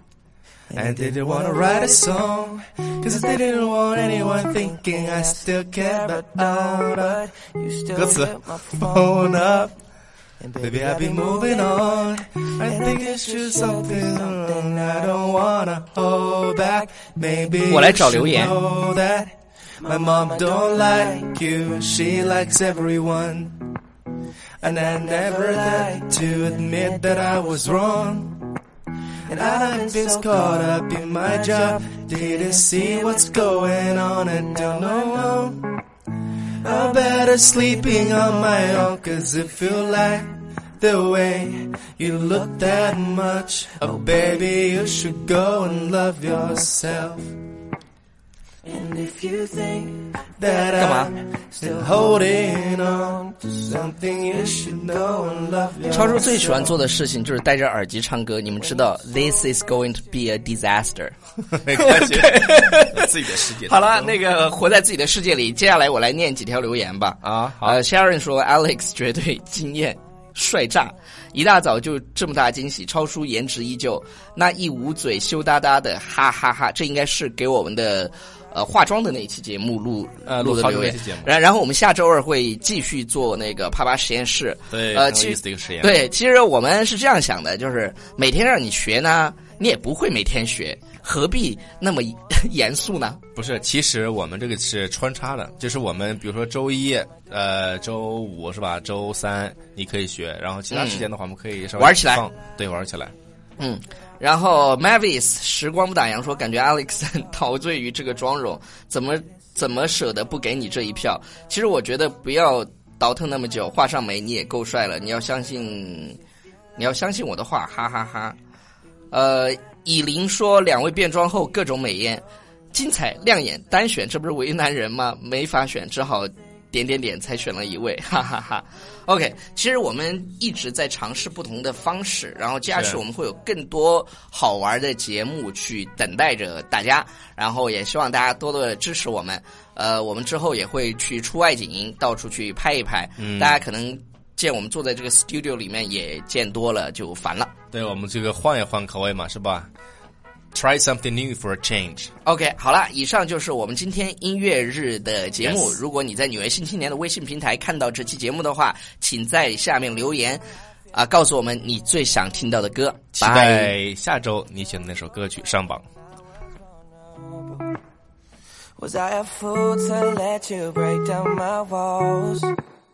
I didn't wanna write a song, cause I didn't want anyone thinking I still care about all the you still 歌词 hit my phone up. and Baby, I'll be moving on. I think it's just something wrong. I don't wanna hold back. Maybe you 我来找留言。 should know that. My mom don't like you, she likes everyone. And I never like to admit that I was wrong. And I've been caught up in my job. Didn't see what's going on and don't know. I'm better sleeping on my own, cause if you like the way you look that much, oh baby, you should go and love yourself. And if you think That I'm I'm still still holding on to something you should know and love yourself. 超叔最喜欢做的事情就是戴着耳机唱歌。你们知道，This is going to be a disaster。没关系，自己的世界。好了，那个活在自己的世界里。接下来我来念几条留言吧。啊好呃，Sharon 说，Alex 绝对惊艳，帅炸！一大早就这么大惊喜，超叔颜值依旧，那一捂嘴羞答答的，哈哈哈这应该是给我们的。呃，化妆的那一期节目录呃录录的化留妆言那期节目，然然后我们下周二会继续做那个啪啪实验室，对呃，很有其意思的一个实验对，其实我们是这样想的，就是每天让你学呢，你也不会每天学，何必那么严肃呢？不是，其实我们这个是穿插的，就是我们比如说周一、呃周五是吧？周三你可以学，然后其他时间的话，我们可以稍微玩起来放，对，玩起来。嗯，然后 Mavis 时光不打烊说，感觉 Alex 很陶醉于这个妆容，怎么怎么舍得不给你这一票？其实我觉得不要倒腾那么久，画上眉你也够帅了，你要相信，你要相信我的话，哈哈哈呃，以琳说，两位变装后各种美艳，精彩亮眼，单选这不是为难人吗？没法选，只好点点点才选了一位，哈哈哈 OK，其实我们一直在尝试不同的方式，然后接下去是我们会有更多好玩的节目去等待着大家，然后也希望大家多多地支持我们。呃，我们之后也会去出外景营，到处去拍一拍。嗯大家可能见我们坐在这个 studio 里面也见多了就烦了。对我们这个换一换口味嘛，是吧？Try something new for a change。 OK，好了，以上就是我们今天音乐日的节目。 Yes 如果你在纽约新青年的微信平台看到这期节目的话，请在下面留言，啊、告诉我们你最想听到的歌。期拜。待下周你选的那首歌曲上榜。 Was I a fool to let you break down my walls?